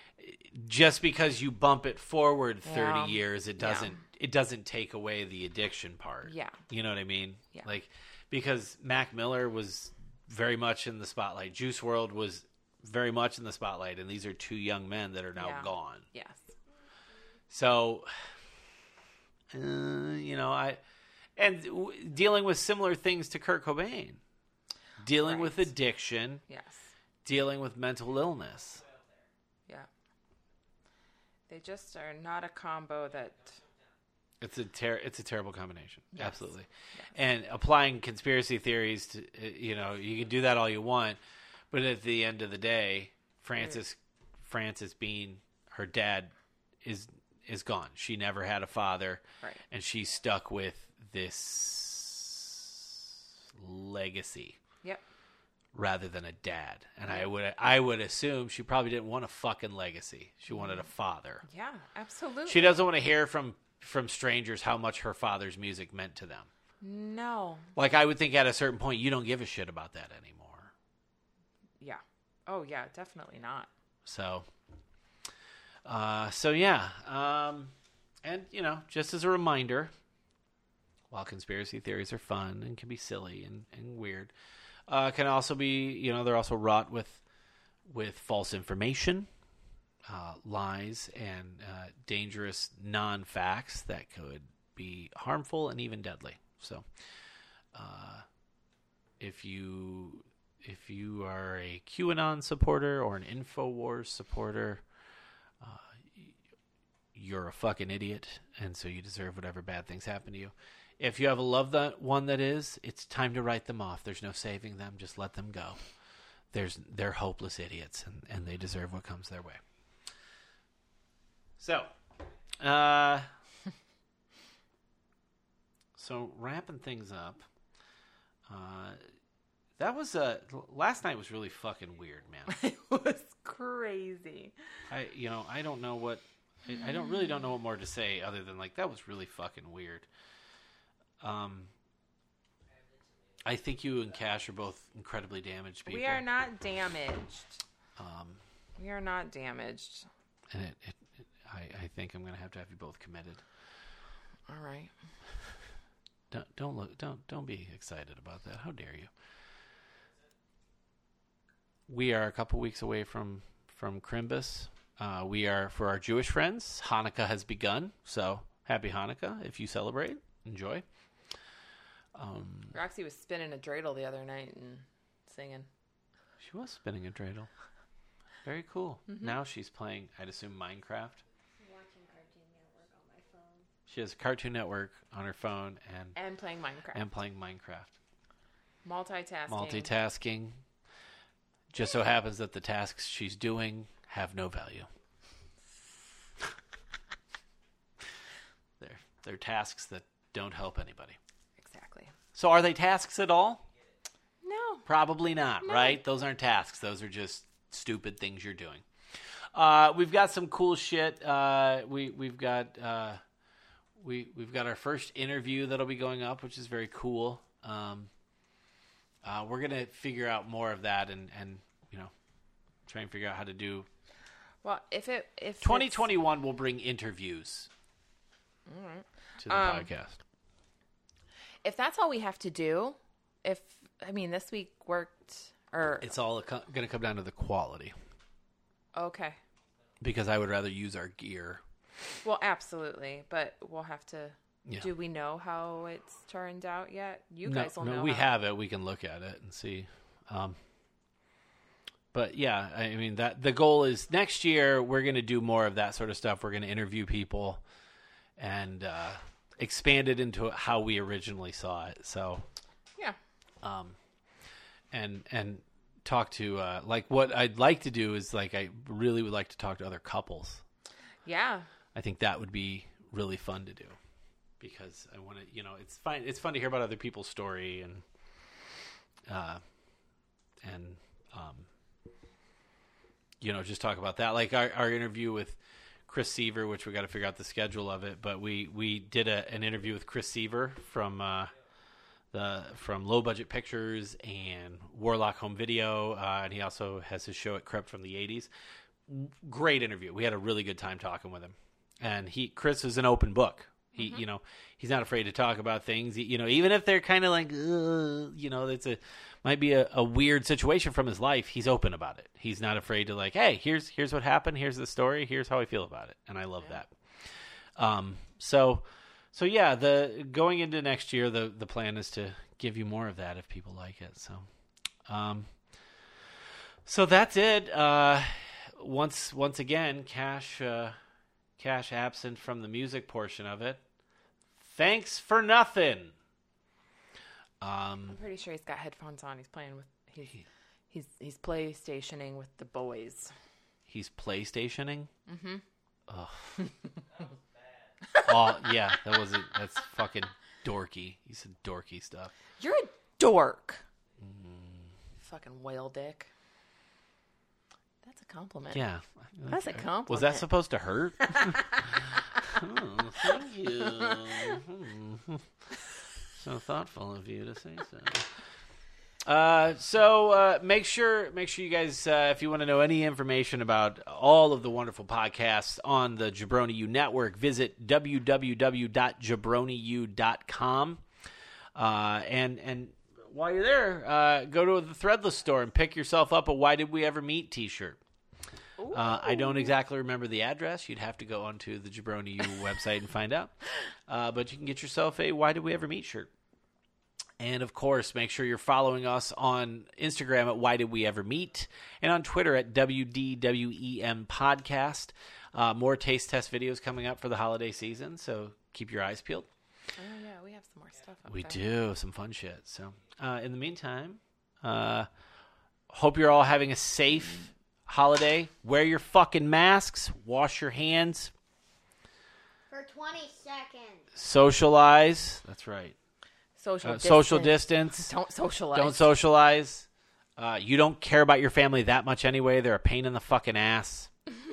just because you bump it forward thirty Yeah. years, it doesn't it doesn't take away the addiction part. Yeah. you know what I mean? Yeah. Like because Mac Miller was very much in the spotlight. Juice WRLD was very much in the spotlight, and these are two young men that are now Yeah. gone. Yes. So, uh, you know, I and w- dealing with similar things to Kurt Cobain, dealing with addiction, Yes. dealing with mental illness. Yeah. They just are not a combo that. It's a ter- it's a terrible combination. Yes. Absolutely. And applying conspiracy theories to uh, you know, you can do that all you want, but at the end of the day, Frances Frances Bean, her dad is is gone. She never had a father. Right. And she's stuck with this legacy Yep. rather than a dad. And I would I would assume she probably didn't want a fucking legacy. She wanted a father. Yeah. Absolutely. She doesn't want to hear from from strangers how much her father's music meant to them. No. Like I would think at a certain point you don't give a shit about that anymore. Yeah. Oh yeah. Definitely not. So uh so yeah. Um and you know, just as a reminder, while conspiracy theories are fun and can be silly and, and weird, uh can also be, you know, they're also wrought with with false information, uh, lies, and uh, dangerous non facts that could be harmful and even deadly. So, uh, if you if you are a QAnon supporter or an Infowars supporter, uh, you're a fucking idiot, and so you deserve whatever bad things happen to you. If you have a loved one that is, it's time to write them off. There's no saving them. Just let them go. There's they're hopeless idiots, and, and they deserve what comes their way. So, uh, so wrapping things up. Uh, that was uh last night was really fucking weird, man. It was crazy. I you know I don't know what I, I don't really don't know what more to say other than like that was really fucking weird. Um, I think you and Cash are both incredibly damaged people. We are not damaged. Um, We are not damaged. and it, it I I think I'm gonna have to have you both committed. All right. Don't don't look don't don't be excited about that. How dare you? We are a couple weeks away from from Crimbus. Uh, we are for our Jewish friends. Hanukkah has begun, so happy Hanukkah if you celebrate. Enjoy. Um, Roxy was spinning a dreidel the other night and singing. she was spinning a dreidel. Very cool. Mm-hmm. Now she's playing, I'd assume, Minecraft. watching Cartoon Network on my phone. She has Cartoon Network on her phone and And playing Minecraft. and playing Minecraft. Multitasking. multitasking. Just so happens that the tasks she's doing have no value. they're they're tasks that don't help anybody. Exactly. So are they tasks at all? No. Probably not, right? Those aren't tasks. Those are just stupid things you're doing. Uh, we've got some cool shit. Uh, we we've got uh, we we've got our first interview that'll be going up, which is very cool. Um, uh, we're gonna figure out more of that and and you know try and figure out how to do. Well, if it if 2021 will bring interviews all right. to the Um, podcast. if that's all we have to do, if I mean this week worked or It's all co- gonna come down to the quality okay. because I would rather use our gear. Well, absolutely, but we'll have to. Yeah. Do we know how it's turned out yet? You no, guys will no, know. we how- have it. We can look at it and see. Um, but yeah, I mean that the goal is next year we're going to do more of that sort of stuff. We're going to interview people and uh, expand it into how we originally saw it. So Yeah. and and talk to uh, like what I'd like to do is like I really would like to talk to other couples. Yeah. I think that would be really fun to do because I want to, you know, it's fine. It's fun to hear about other people's story and, uh, and, um, you know, just talk about that. Like our, our interview with Chris Seaver, which we got to figure out the schedule of it, but we, we did a, an interview with Chris Seaver from, uh, the from Low Budget Pictures and Warlock Home Video, uh, and he also has his show at Crept from the '80s. Great interview. We had a really good time talking with him, and he Chris is an open book. He, you know, he's not afraid to talk about things. You know, even if they're kind of like, you know, it's a might be a, a weird situation from his life. He's open about it. He's not afraid to like, hey, here's here's what happened. Here's the story. Here's how I feel about it, and I love that. Um, so, so yeah, the going into next year, the the plan is to give you more of that if people like it. So, um, so that's it. Uh, once once again, cash uh, cash absent from the music portion of it. Thanks for nothing. Um, I'm pretty sure he's got headphones on. He's playing with he's he's he's playstationing with the boys. he's PlayStationing. Mm-hmm. Oh. oh yeah, that was it. That's fucking dorky. He said dorky stuff. You're a dork. Fucking whale dick. That's a compliment. Yeah. That's a compliment. Was that supposed to hurt? oh, thank you. Hmm. So thoughtful of you to say so. Uh, so uh, make sure make sure you guys uh, if you want to know any information about all of the wonderful podcasts on the Jabroni U network, visit www.jabroniu.com. Uh, and and while you're there, uh, go to the Threadless store and pick yourself up a "Why Did We Ever Meet" T-shirt. Uh, I don't exactly remember the address. You'd have to go onto the Jabroni U website and find out. Uh, but you can get yourself a "Why Did We Ever Meet" shirt. And of course, make sure you're following us on Instagram at Why Did We Ever Meet and on Twitter at WDWEM Podcast. Uh, more taste test videos coming up for the holiday season, so keep your eyes peeled. Oh yeah, we have some more stuff. Up We there. do some fun shit. So, uh, in the meantime, uh, hope you're all having a safe holiday. Wear your fucking masks. Wash your hands. For 20 seconds. Socialize. That's right. Social Uh, social distance. distance. Don't socialize. Don't socialize. Uh, you don't care about your family that much anyway. They're a pain in the fucking ass.